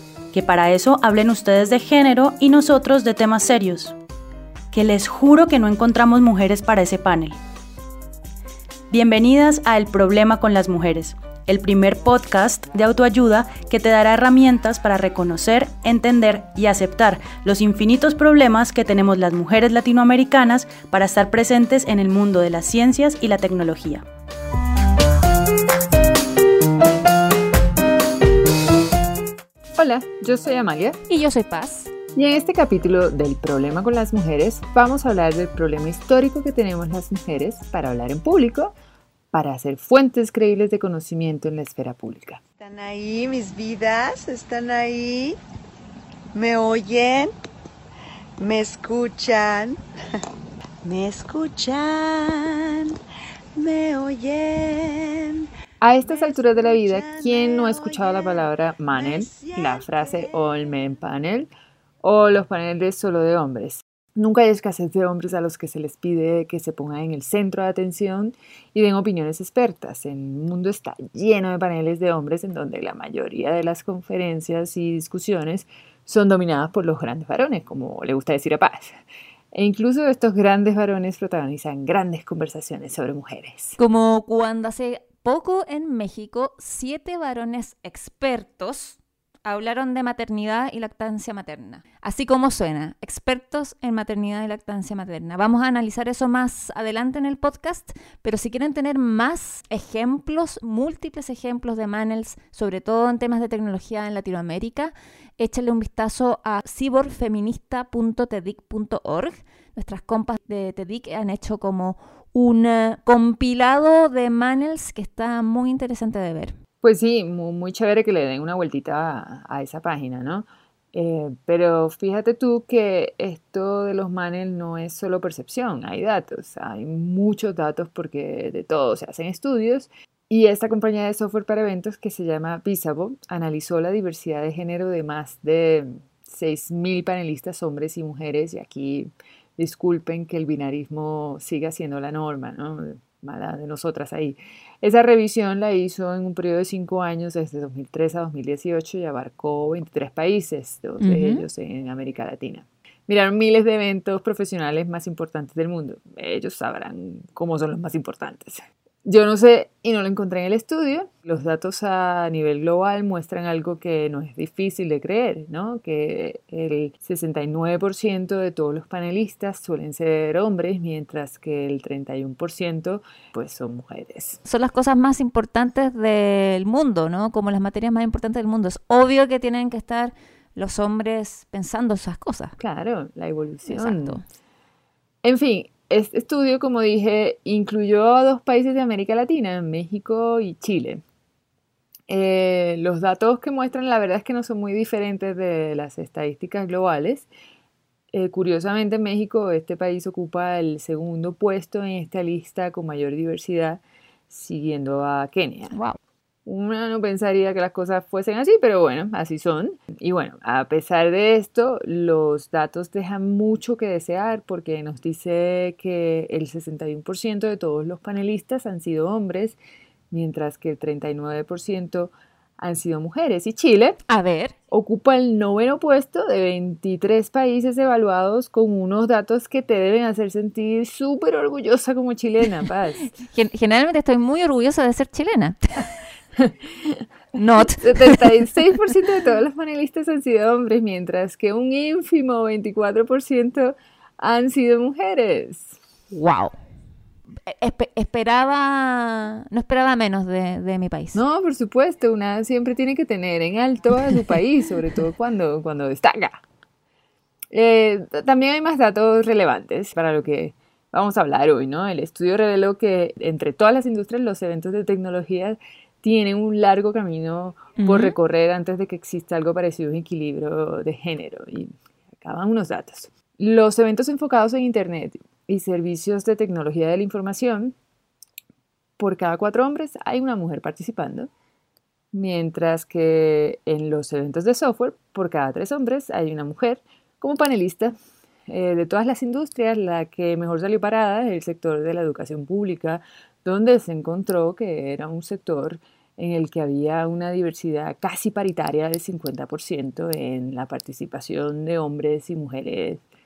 que para eso hablen ustedes de género y nosotros de temas serios, que les juro que no encontramos mujeres para ese panel. Bienvenidas a El Problema con las Mujeres, el primer podcast de autoayuda que te dará herramientas para reconocer, entender y aceptar los infinitos problemas que tenemos las mujeres latinoamericanas para estar presentes en el mundo de las ciencias y la tecnología. Hola, yo soy Amalia. Y yo soy Paz. Y en este capítulo del problema con las mujeres vamos a hablar del problema histórico que tenemos las mujeres para hablar en público para ser fuentes creíbles de conocimiento en la esfera pública. ¿Están ahí mis vidas? ¿Están ahí? ¿Me oyen? ¿Me escuchan? ¿Me escuchan? ¿Me oyen? A estas alturas de la vida, ¿quién no ha escuchado la palabra manel, la frase all men panel o los paneles solo de hombres? Nunca hay escasez de hombres a los que se les pide que se pongan en el centro de atención y den opiniones expertas. El mundo está lleno de paneles de hombres en donde la mayoría de las conferencias y discusiones son dominadas por los grandes varones, como le gusta decir a Paz. E incluso estos grandes varones protagonizan grandes conversaciones sobre mujeres. Como cuando hace poco en México, siete varones expertos hablaron de maternidad y lactancia materna. Así como suena, expertos en maternidad y lactancia materna. Vamos a analizar eso más adelante en el podcast, pero si quieren tener más ejemplos, múltiples ejemplos de Manels, sobre todo en temas de tecnología en Latinoamérica, échale un vistazo a ciborfeminista.tedic.org. Nuestras compas de TEDIC han hecho como un eh, compilado de Manels que está muy interesante de ver. Pues sí, muy, chévere que le den una vueltita a, esa página, ¿no? Eh, pero fíjate tú que esto de los manes no es solo percepción, hay datos, hay muchos datos porque de todo se hacen estudios y esta compañía de software para eventos que se llama Visable analizó la diversidad de género de más de 6.000 panelistas hombres y mujeres y aquí disculpen que el binarismo siga siendo la norma, ¿no? Mala de nosotras ahí. Esa revisión la hizo en un periodo de cinco años, desde 2003 a 2018, y abarcó 23 países, dos de ellos en América Latina. Miraron miles de eventos profesionales más importantes del mundo. Ellos sabrán cómo son los más importantes. Yo no sé y no lo encontré en el estudio. Los datos a nivel global muestran algo que no es difícil de creer, ¿no? Que el 69% de todos los panelistas suelen ser hombres, mientras que el 31% pues son mujeres. Son las cosas más importantes del mundo, ¿no? Como las materias más importantes del mundo. Es obvio que tienen que estar los hombres pensando esas cosas. Claro, la evolución. Exacto. En fin, este estudio, como dije, incluyó a dos países de América Latina, México y Chile. Eh, los datos que muestran la verdad es que no son muy diferentes de las estadísticas globales. Eh, curiosamente, México, este país ocupa el segundo puesto en esta lista con mayor diversidad, siguiendo a Kenia. Wow. Uno no pensaría que las cosas fuesen así, pero bueno, así son. Y bueno, a pesar de esto, los datos dejan mucho que desear porque nos dice que el 61% de todos los panelistas han sido hombres, mientras que el 39% han sido mujeres. Y Chile, a ver, ocupa el noveno puesto de 23 países evaluados con unos datos que te deben hacer sentir súper orgullosa como chilena, Paz. Generalmente estoy muy orgullosa de ser chilena. Not. 76% de todos los panelistas han sido hombres, mientras que un ínfimo 24% han sido mujeres. ¡Wow! esperaba, no esperaba menos de, mi país. No, por supuesto, una siempre tiene que tener en alto a su país, sobre todo cuando, cuando destaca. Eh, también hay más datos relevantes para lo que vamos a hablar hoy, ¿no? El estudio reveló que entre todas las industrias los eventos de tecnología tienen un largo camino por recorrer antes de que exista algo parecido a un equilibrio de género. Y acaban unos datos. Los eventos enfocados en Internet y servicios de tecnología de la información, por cada cuatro hombres hay una mujer participando, mientras que en los eventos de software, por cada tres hombres hay una mujer como panelista. Eh, de todas las industrias, la que mejor salió parada es el sector de la educación pública, donde se encontró que era un sector en el que había una diversidad casi paritaria del 50% en la participación de hombres y mujeres